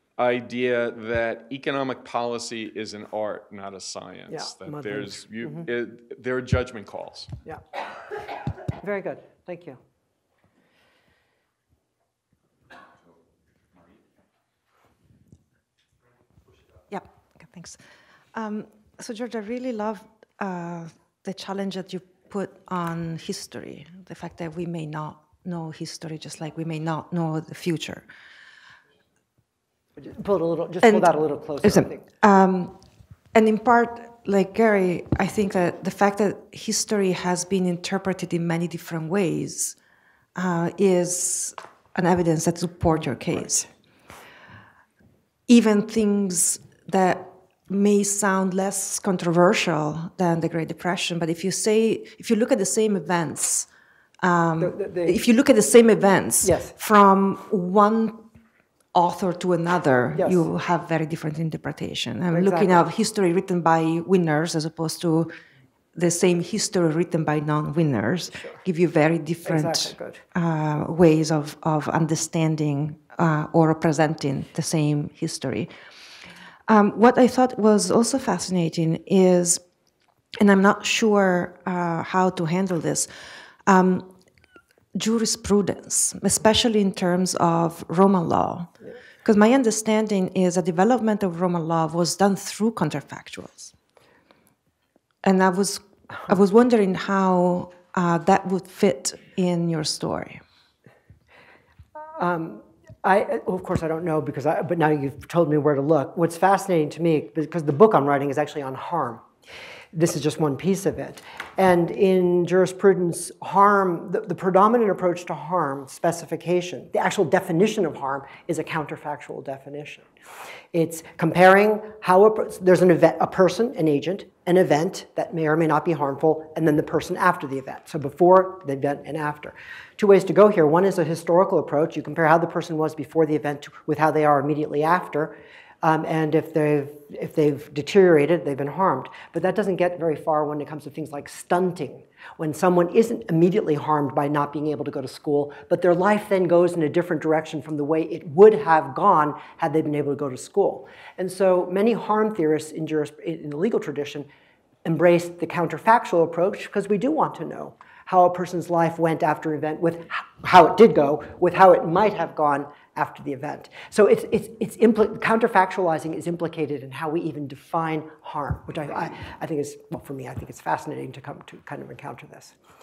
idea that economic policy is an art, not a science. Yeah, that there's you, it, there are judgment calls. Yeah. Very good. Thank you. Yeah. okay, thanks. Um, so, George, I really love uh, the challenge that you put on history, the fact that we may not know history just like we may not know the future. Pull it a little, just pull And- that a little closer, um, and in part, like Gary, I think that the fact that history has been interpreted in many different ways uh, is an evidence that support your case. Even things that may sound less controversial than the Great Depression, but if you say, if you look at the same events, um, The- the- the- if you look at the same events Yes. from one author to another, Yes. you have very different interpretation. I'm looking at history written by winners as opposed to the same history written by non-winners, give you very different Exactly, uh, ways of, of understanding uh, or representing the same history. Um, what I thought was also fascinating is, and I'm not sure uh, how to handle this, um, jurisprudence, especially in terms of Roman law. Because my understanding is the development of Roman law was done through counterfactuals. And I was, I was wondering how uh, that would fit in your story. I, well, of course, I don't know because I, but now you've told me where to look. What's fascinating to me, because the book I'm writing is actually on harm. This is just one piece of it. And in jurisprudence, harm, the, the predominant approach to harm specification, the actual definition of harm is a counterfactual definition. It's comparing how a, there's an event, a person, an agent, an event that may or may not be harmful, and then the person after the event. So before the event and after. Two ways to go here. One is a historical approach. You compare how the person was before the event with how they are immediately after. Um, and if they've, if they've deteriorated, they've been harmed. But that doesn't get very far when it comes to things like stunting. When someone isn't immediately harmed by not being able to go to school, but their life then goes in a different direction from the way it would have gone had they been able to go to school. And so many harm theorists in, in the legal tradition embrace the counterfactual approach because we do want to know how a person's life went after event with how it did go, with how it might have gone after the event. So it's, it's, it's counterfactualizing is implicated in how we even define harm, which I, I, I think is, well, for me, I think it's fascinating to come to kind of encounter this.